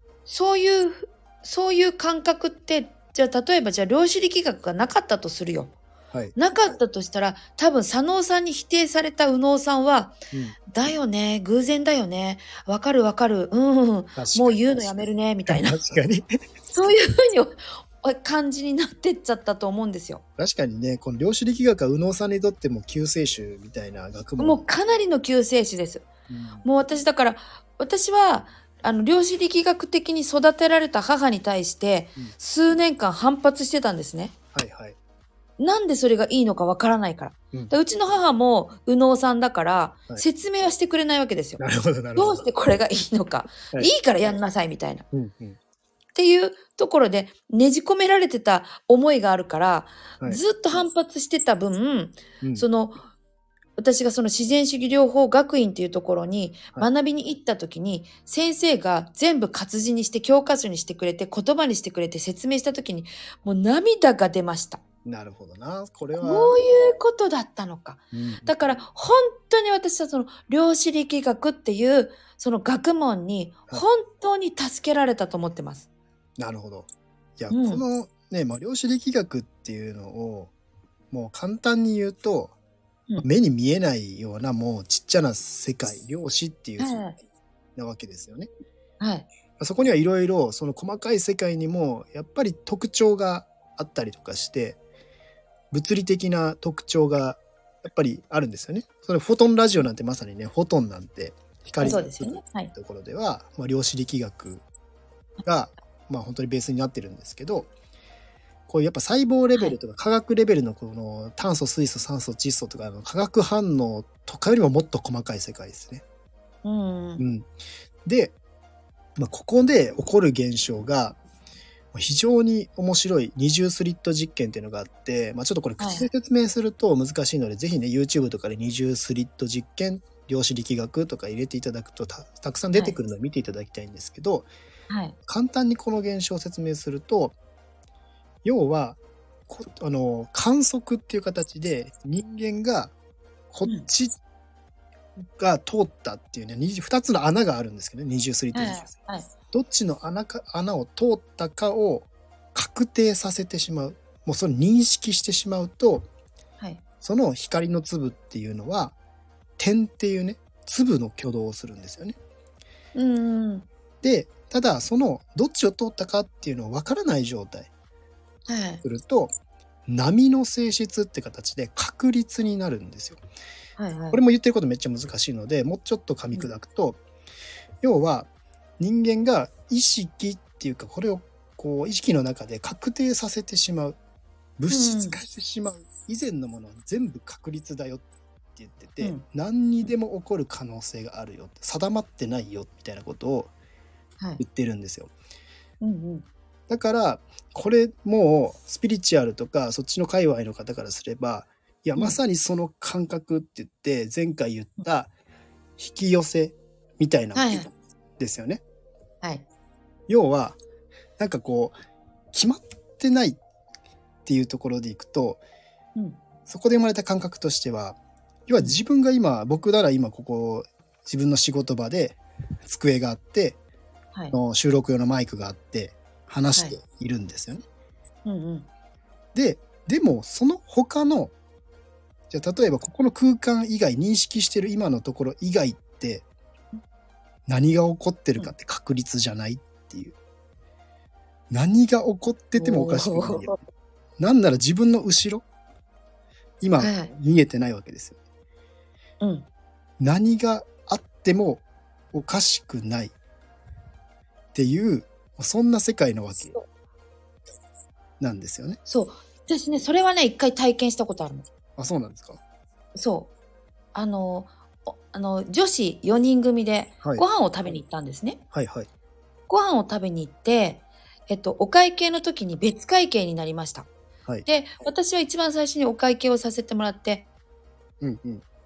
そういう、そういう感覚って、じゃあ例えばじゃあ量子力学がなかったとするよ。はい。なかったとしたら、多分佐野さんに否定された右脳さんは、うんだよね、偶然だよね、わかるわかる、うんうんうん、確かにもう言うのやめるね、みたいな、確かに。そういうふうにお感じになってっちゃったと思うんですよ。確かにね、この量子力学は右脳さんにとっても救世主みたいな学問。もうかなりの救世主です。うんもう私だから、私は、あの、量子力学的に育てられた母に対してうん、数年間反発してたんですね。はいはい。なんでそれがいいのかわからないから。うんでうちの母も右脳さんだから、はい説明はしてくれないわけですよ。なるほど、なるどほうど。してこれがいいのか、はいい、いからやんなさいみたいな。っうんうんていうところでねじ込められてた思いがあるから、はいずっと反発してた分、うんその私がその自然主義療法学院っていうところにはい学びに行った時に、先生が全部活字にして教科書にしてくれて言葉にしてくれて説明した時にもう涙が出ました。なるほどな。これは。こういうことだったのか。うんだから本当に私はその量子力学っていうその学問にはい本当に助けられたと思ってます。なるほど。いや、うんこのね、まあ、量子力学っていうのを、もう簡単に言うと、うん目に見えないようなもうちっちゃな世界、量子っていう世は界いなわけですよね。はい。そこにはいろいろ、その細かい世界にも、やっぱり特徴があったりとかして、物理的な特徴がやっぱりあるんですよね。それフォトンラジオなんてまさにね、フォトンなんて光そうのですよね。はい。ところでは、まあ、量子力学が、まあ、本当にベースになってるんですけどこういうやっぱ細胞レベルとか化学レベルのこの炭素水素酸素窒素とかの化学反応とかよりももっと細かい世界ですね。うん。うん、で、まあ、ここで起こる現象がまあ非常に面白い二重スリット実験っていうのがあって、まあ、ちょっとこれ口で説明すると難しいので、ぜひね YouTube とかで二重スリット実験量子力学とか入れていただくとたたくさん出てくるので見ていただきたいんですけど、はい。簡単にこの現象を説明すると要はこあの観測っていう形で人間がこっちが通ったっていうね 2, 2つの穴があるんですけどね20スリットはい。 20はい。どっちの穴か穴を通ったかを確定させてしまうもうそれ認識してしまうとはい。その光の粒っていうのは点っていうね粒の挙動をするんですよね。うん。はでただそのどっちを通ったかっていうのを分からない状態い。すると波の性質って形で確率になるんですよ。はい。はいこれも言ってることめっちゃ難しいのでもうちょっと噛み砕くと要は人間が意識っていうかこれをこう意識の中で確定させてしまう物質化してしまう以前のものは全部確率だよって言ってて、うん何にでも起こる可能性があるよって定まってないよみたいなことをはい。言ってるんですよ。うんうん。だからこれもうスピリチュアルとかそっちの界隈の方からすればいやうんまさにその感覚って言って前回言った引き寄せみたいなもはいのですよね。はい。要はなんかこう決まってないっていうところでいくとうん。そこで生まれた感覚としては要は自分が今僕なら今ここ自分の仕事場で机があってはい。の収録用のマイクがあって話しているんですよね。うんうん。で、でもその他の、じゃあ例えばここの空間以外、認識してる今のところ以外って、何が起こってるかって確率じゃないっていう。何が起こっててもおかしくないよ。なんなら自分の後ろ、今、はい。見えてないわけですよ。うん。何があってもおかしくないっていう、そんな世界のわけそうなんですよね。そう。私ね、それはね、一回体験したことあるの。あ、そうなんですか。そう。あの、おあの女子4人組ではいご飯を食べに行ったんですね。はいはい。ご飯を食べに行って、えっと、お会計の時に別会計になりました。はいで、私は一番最初にお会計をさせてもらって、うんうん。